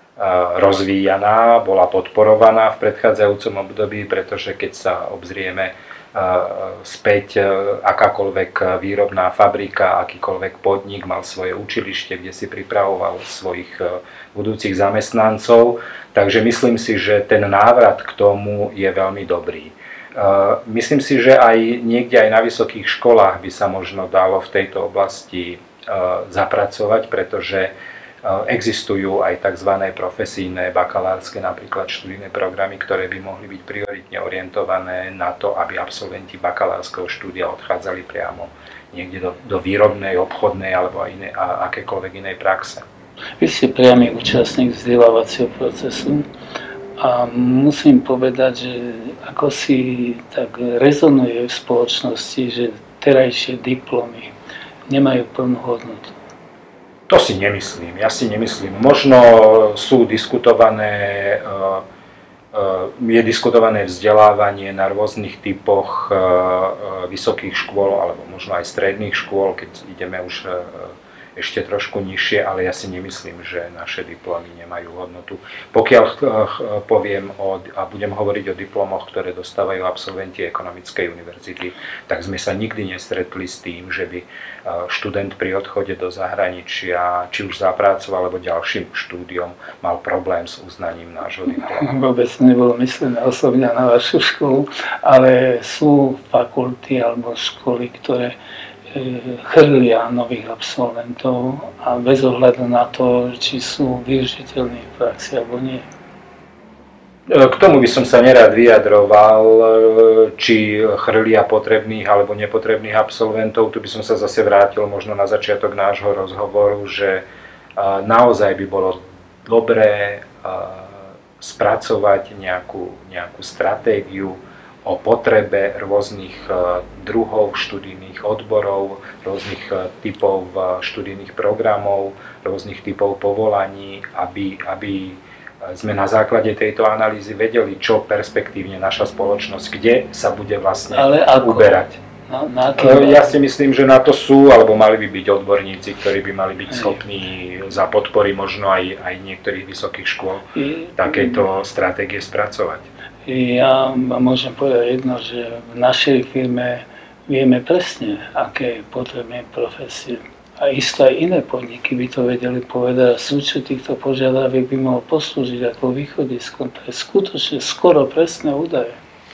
rozvíjaná, bola podporovaná v predchádzajúcom období, pretože keď sa obzrieme späť akákoľvek výrobná fabrika, akýkoľvek podnik mal svoje učilište, kde si pripravoval svojich budúcich zamestnancov. Takže myslím si, že ten návrat k tomu je veľmi dobrý. Myslím si, že aj niekde aj na vysokých školách by sa možno dalo v tejto oblasti zapracovať, pretože existujú aj tzv. profesijné bakalárske napríklad študijné programy, ktoré by mohli byť prioritne orientované na to, aby absolventi bakalárskeho štúdia odchádzali priamo niekde do, do výrobnej, obchodnej alebo aj iné, a akékoľvek inej praxe. Vy ste priamy účastník vzdelávacieho procesu a musím povedať, že ako si tak rezonuje v spoločnosti, že terajšie diplomy nemajú plnú hodnotu? To si nemyslím. Ja si nemyslím. Možno sú diskutované, eh, eh, je diskutované vzdelávanie na rôznych typoch eh, vysokých škôl alebo možno aj stredných škôl, keď ideme už ešte trošku nižšie, ale ja si nemyslím, že naše diplomy nemajú hodnotu. Pokiaľ poviem o, a budem hovoriť o diplomoch, ktoré dostávajú absolventi ekonomickej univerzity, tak sme sa nikdy nestretli s tým, že by študent pri odchode do zahraničia, či už za prácu alebo ďalším štúdiom, mal problém s uznaním nášho diplomu. Vôbec nebolo myslené osobne na vašu školu, ale sú fakulty alebo školy, ktoré chrlia nových absolventov a bez ohľadu na to, či sú využiteľní v praxi alebo nie. K tomu by som sa nerad vyjadroval, či chrlia potrebných alebo nepotrebných absolventov. Tu by som sa zase vrátil možno na začiatok nášho rozhovoru, že naozaj by bolo dobré spracovať nejakú, nejakú stratégiu, o potrebe rôznych e, druhov študijných odborov, rôznych e, typov e, študijných programov, rôznych typov povolaní, aby, aby sme na základe tejto analýzy vedeli, čo perspektívne naša spoločnosť, kde sa bude vlastne Ale ako? uberať. Na, na ja si myslím, že na to sú, alebo mali by byť odborníci, ktorí by mali byť schopní za podpory možno aj, aj niektorých vysokých škôl takéto stratégie spracovať. Ja môžem povedať jedno, že v našej firme vieme presne, aké potrebné profesie. A isto aj iné podniky by to vedeli povedať. Súčet týchto požiadaviek by mohol poslúžiť ako východisko. To je skutočne skoro presné údaje.